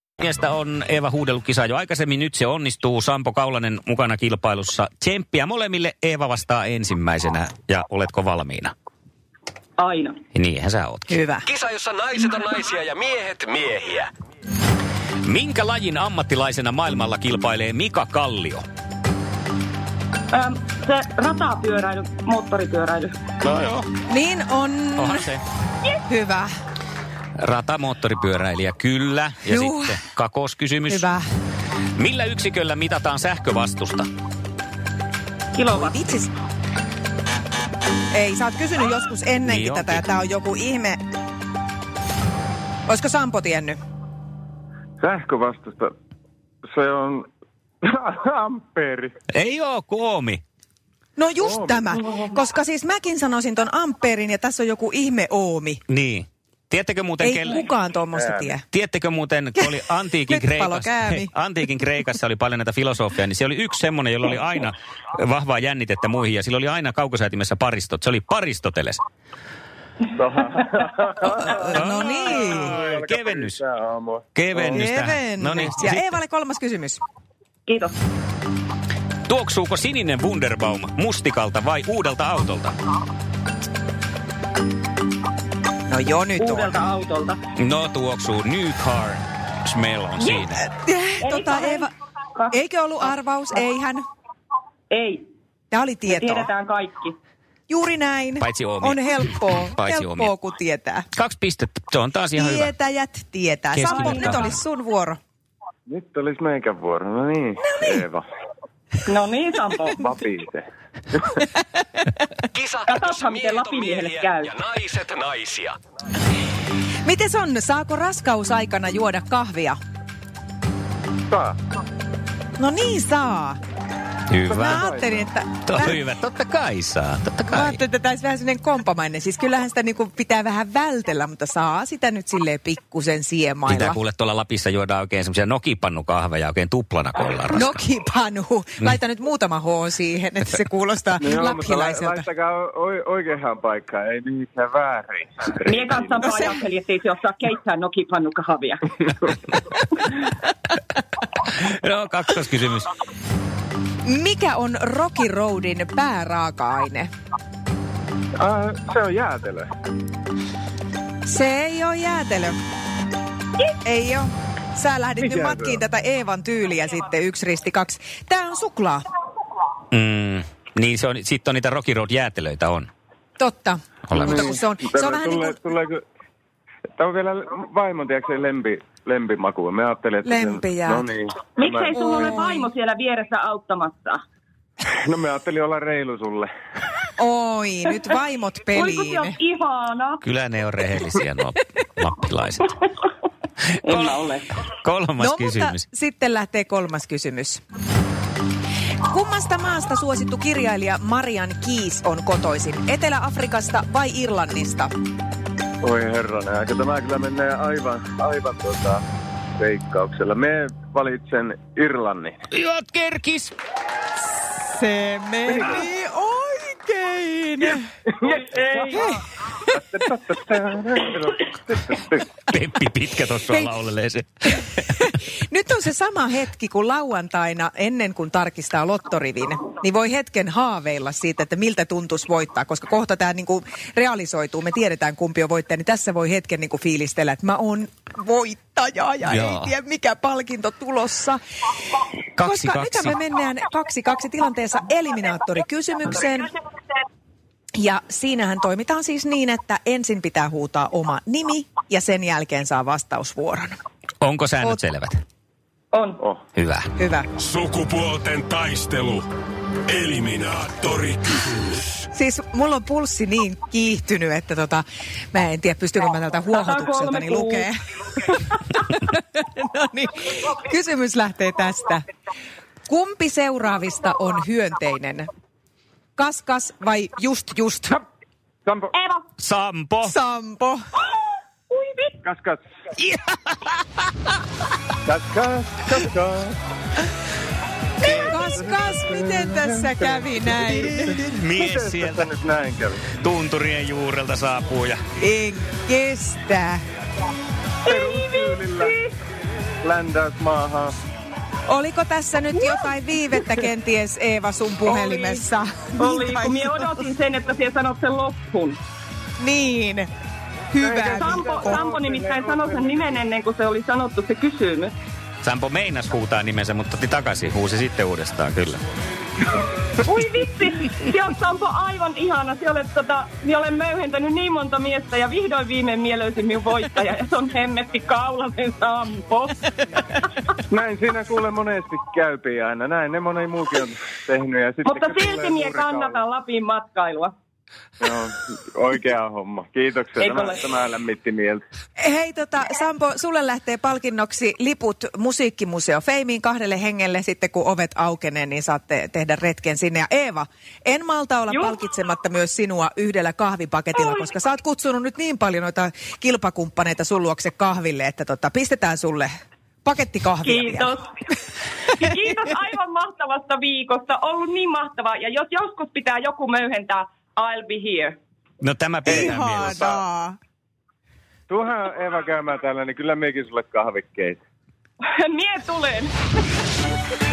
Miestä on Eeva huudellut kisaa jo aikaisemmin. Nyt se onnistuu. Sampo Kaulanen mukana kilpailussa. Tsemppiä molemmille. Eeva vastaa ensimmäisenä. Ja oletko valmiina? Aina. Niinhän sä ootkin. Hyvä. Kisa, jossa naiset on naisia ja miehet miehiä. Minkä lajin ammattilaisena maailmalla kilpailee Mika Kallio? Öm, se ratapyöräily, moottoripyöräily. No joo. Niin on. Onhan se. Hyvä, Ratamoottoripyöräilijä, kyllä. Ja Juu. sitten kakoskysymys. hyvä. Millä yksiköllä mitataan sähkövastusta? Kilowatti. Vitsis. Ei, sä oot kysynyt joskus ennenkin Niin tätä onkin. ja tää on joku ihme. Olisiko Sampo tiennyt? Sähkövastusta. Se on ampeeri. Ei oo koomi. No just tämä, koska siis mäkin sanoisin ton ampeerin ja tässä on joku ihme oomi. Niin. Tiedättekö muuten, Ei kelle- kukaan tuommoista tie. Tiedättekö muuten, kun oli antiikin, Nyt palo Kreikassa, käämi. antiikin Kreikassa oli paljon näitä filosofiaa, niin se oli yksi semmoinen, jolla oli aina vahvaa jännitettä muihin, ja sillä oli aina kaukosäätimessä paristot. Se oli paristoteles. No niin, Ai, kevennys. pyristää aamua. Kevennys tähän. No niin, Ja sitten. Eevalle kolmas kysymys. Kiitos. Tuoksuuko sininen Wunderbaum mustikalta vai uudelta autolta? No jo nyt on. Uudelta autolta. No tuoksuu new car. Smell on siinä. Tota, Eeva, eikö ollut arvaus? Eihän. Ei. Tämä oli tietoa. Tiedetään kaikki. Juuri näin. Paitsi omia. On helppoa. Paitsi helppoa, omia. kun tietää. Kaksi pistettä. Se on taas ihan hyvä. Tietäjät tietää. Sampo, Keskivertaa. nyt olisi sun vuoro. Nyt olisi meikän vuoro. No niin, Eeva. No niin, Sampo. Vapise. Kisat, Katsotaan, miten miehet on Lapinmiehelle miehiä käy. Ja naiset naisia. Miten on? Saako raskausaikana juoda kahvia? Saa. No niin saa. Hyvä. Mä ajattelin, että... Tuo mä- on hyvä. Totta kai saa. Totta Mä kai. ajattelin, että tämä olisi vähän sellainen kompamainen. Siis kyllähän sitä niinku pitää vähän vältellä, mutta saa sitä nyt silleen pikkusen Mitä siemailla. kuule tuolla Lapissa juodaan oikein semmoisia nokipannukahveja oikein tuplana kollara. Nokipanu. No Niin. Laita nyt muutama H siihen, että se kuulostaa No joo, mutta lai- lappilaiselta. laittakaa o- oikeaan paikkaan, ei mihinkään väärin. Mie kanssa no se... ajattelin, että ei se osaa keittää nokipannukahvia. No kakkoskysymys. Mikä on Rocky Roadin pääraaka-aine? Ah, se on jäätelö. Se ei ole jäätelö. Ei ole. Sä lähdit Mikä nyt se matkiin on? tätä Eevan tyyliä sitten, yksi risti kaksi. Tää on suklaa. Mm, niin se on, sit on niitä Rocky Road jäätelöitä on. Totta. Niin. Olemme. Mutta kun se on, se on vähän niin kuin Tuleeko, tämä on vielä vaimon, tiedätkö, se lempi, lempimaku. Me ajattelin, että... se- Lempijäätelö. No niin. Miksei Mä- sulla ole vaimo siellä vieressä auttamassa? No me ajattelin olla reilu sulle. Oi, nyt vaimot Voi kun se on peliin. ihana. Kyllä ne on rehellisiä no. nuo lappilaiset. En mä ole. Kolmas No mutta kysymys. sitten lähtee kolmas kysymys. Kummasta maasta suosittu kirjailija Marian Kiis on kotoisin? Etelä-Afrikasta vai Irlannista? Oi herranen, aika tämä kyllä menee aivan, aivan tuota veikkauksella. Me valitsen Irlannin. Jot kerkis. Se meni oikein. Peppi Pitkä tuossa Hei. laulelee se. Nyt on se sama hetki kuin lauantaina ennen kuin tarkistaa lottorivin, niin voi hetken haaveilla siitä, että miltä tuntuisi voittaa, koska kohta tämä niinku realisoituu, me tiedetään kumpi on voittaja, niin tässä voi hetken niinku fiilistellä, että mä oon voittaja ja Joo. Joo. ei tiedä mikä palkinto tulossa. Kaksi, koska kaksi. nyt me mennään kaksi kaksi tilanteessa eliminaattorikysymykseen. Ja siinähän toimitaan siis niin, että ensin pitää huutaa oma nimi ja sen jälkeen saa vastausvuoron. Onko säännöt Oot- selvät? On. Hyvä. Hyvä. Sukupuolten taistelu. Eliminaattori kysymys. Siis mulla on pulssi niin kiihtynyt, että tota, mä en tiedä pystykö mä tältä huohotukseltani 136. lukee. no niin, kysymys lähtee tästä. Kumpi seuraavista on hyönteinen? Kaskas vai just just? Sampo, Eeva. Sampo. Sampo. kas kas. Kas kas, kas kas. Kaskas, miten tässä kävi näin? Mies Miten sieltä tässä nyt näin kävi? tunturien juurelta saapuu ja En kestä. Perustyylillä. Ländäys maahan. Oliko tässä nyt jotain viivettä kenties Eeva sun puhelimessa? Oli, Niin kun taisi mie odotin sen, että sinä sanot sen loppuun. Niin. Hyvä. Sampo, Mikko. Sampo nimittäin sanoi sen nimen ennen kuin se oli sanottu se kysymys. Sampo meinas huutaa nimensä, mutta otti takaisin. Huusi sitten uudestaan, kyllä. Ui vitsi, se on Sampo aivan ihana. Se olet, tota, minä olen möyhentänyt niin monta miestä ja vihdoin viimein mielöisin minun voittaja. Ja se on hemmetti kaulasen Sampo. Näin siinä kuule monesti käypi aina. Näin ne moni muukin on tehnyt. Ja sitten Mutta kun tulee silti minä suuri kaula- kannatan Lapin matkailua. Joo, oikea homma. Kiitoksia. Eikö Tämä, ole? tämä lämmitti mieltä. Hei tota, Sampo, sulle lähtee palkinnoksi liput Musiikkimuseo Feimiin kahdelle hengelle. Sitten kun ovet aukenee, niin saatte tehdä retken sinne. Ja Eeva, en malta olla Joo. palkitsematta myös sinua yhdellä kahvipaketilla, koska sä oot kutsunut nyt niin paljon noita kilpakumppaneita sun luokse kahville, että tota, pistetään sulle paketti kahvia. vielä. Kiitos. Ja kiitos aivan mahtavasta viikosta. Ollut niin mahtavaa. Ja jos joskus pitää joku möyhentää, I'll be here. No tämä pidetään mielessä. Ihanaa. Tuohan Eeva käymään täällä, niin kyllä mekin sulle kahvikkeet. Mie tulen.